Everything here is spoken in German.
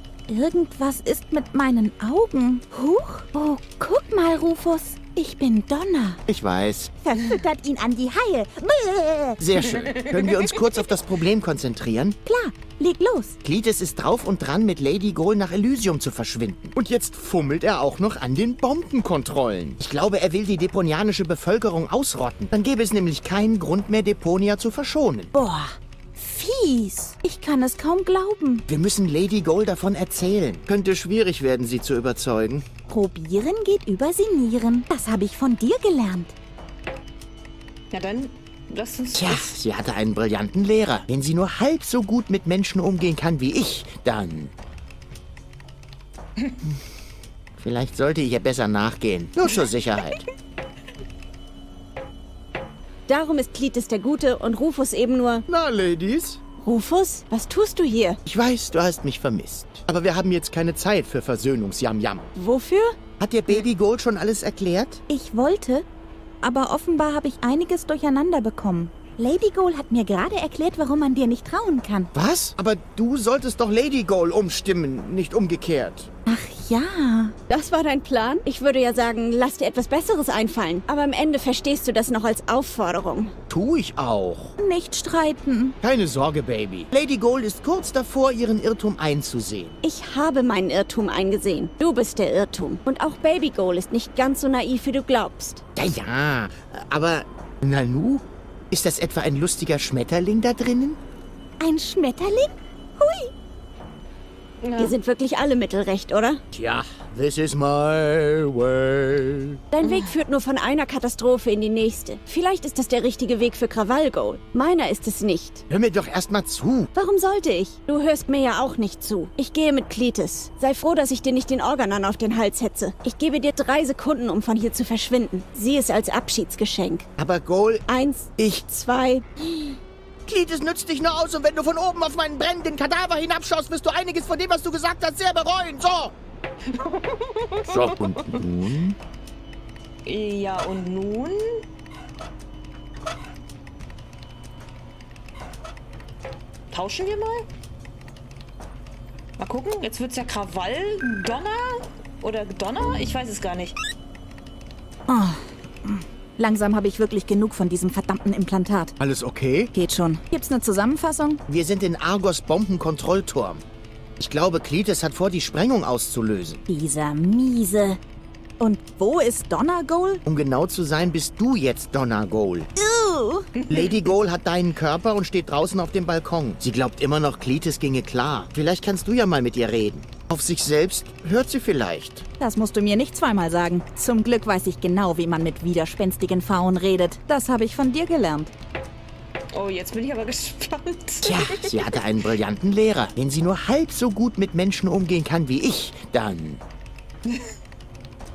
Irgendwas ist mit meinen Augen. Huch! Oh, guck mal, Rufus. Ich bin Donner. Ich weiß. Verfüttert ihn an die Haie. Sehr schön. Können wir uns kurz auf das Problem konzentrieren? Klar, leg los. Klitis ist drauf und dran, mit Lady Goal nach Elysium zu verschwinden. Und jetzt fummelt er auch noch an den Bombenkontrollen. Ich glaube, er will die deponianische Bevölkerung ausrotten. Dann gäbe es nämlich keinen Grund mehr, Deponia zu verschonen. Boah, fies. Ich kann es kaum glauben. Wir müssen Lady Goal davon erzählen. Könnte schwierig werden, sie zu überzeugen. Probieren geht über Sinieren. Das habe ich von dir gelernt. Ja, dann lass uns. Tja, sie hatte einen brillanten Lehrer. Wenn sie nur halb so gut mit Menschen umgehen kann wie ich, dann... Vielleicht sollte ich ihr besser nachgehen. Nur zur Sicherheit. Darum ist Klitis der Gute und Rufus eben nur. Na, Ladies. Rufus, was tust du hier? Ich weiß, du hast mich vermisst. Aber wir haben jetzt keine Zeit für Versöhnungsjam-Jam. Wofür? Hat dir Baby Gold schon alles erklärt? Ich wollte, aber offenbar habe ich einiges durcheinander bekommen. Lady Goal hat mir gerade erklärt, warum man dir nicht trauen kann. Was? Aber du solltest doch Lady Goal umstimmen, nicht umgekehrt. Ach ja. Das war dein Plan? Ich würde ja sagen, lass dir etwas Besseres einfallen. Aber am Ende verstehst du das noch als Aufforderung. Tu ich auch. Nicht streiten. Keine Sorge, Baby. Lady Gold ist kurz davor, ihren Irrtum einzusehen. Ich habe meinen Irrtum eingesehen. Du bist der Irrtum. Und auch Baby Goal ist nicht ganz so naiv, wie du glaubst. Ja, ja. Aber, Nanu, ist das etwa ein lustiger Schmetterling da drinnen? Ein Schmetterling? Hui. Wir sind wirklich alle mittelrecht, oder? Tja, this is my way. Dein Weg führt nur von einer Katastrophe in die nächste. Vielleicht ist das der richtige Weg für Krawall Goal. Meiner ist es nicht. Hör mir doch erst mal zu. Warum sollte ich? Du hörst mir ja auch nicht zu. Ich gehe mit Klitis. Sei froh, dass ich dir nicht den Organon auf den Hals hetze. Ich gebe dir drei Sekunden, um von hier zu verschwinden. Sieh es als Abschiedsgeschenk. Aber Goal, Eins, ich... zwei. Klitis nützt dich nur aus und wenn du von oben auf meinen brennenden Kadaver hinabschaust, wirst du einiges von dem, was du gesagt hast, sehr bereuen. So. so, und nun? Ja, und nun? Tauschen wir mal? Mal gucken. Jetzt wird's ja Krawall, Donner oder Donner? Ich weiß es gar nicht. Langsam habe ich wirklich genug von diesem verdammten Implantat. Alles okay? Geht schon. Gibt's eine Zusammenfassung? Wir sind in Argos Bombenkontrollturm. Ich glaube, Klitis hat vor, die Sprengung auszulösen. Dieser miese. Und wo ist Donna Goal? Um genau zu sein, bist du jetzt Donna Goal. Lady Goal hat deinen Körper und steht draußen auf dem Balkon. Sie glaubt immer noch, Klitis ginge klar. Vielleicht kannst du ja mal mit ihr reden. Auf sich selbst hört sie vielleicht. Das musst du mir nicht zweimal sagen. Zum Glück weiß ich genau, wie man mit widerspenstigen Pfauen redet. Das habe ich von dir gelernt. Oh, jetzt bin ich aber gespannt. Tja, sie hatte einen brillanten Lehrer. Wenn sie nur halb so gut mit Menschen umgehen kann wie ich, dann...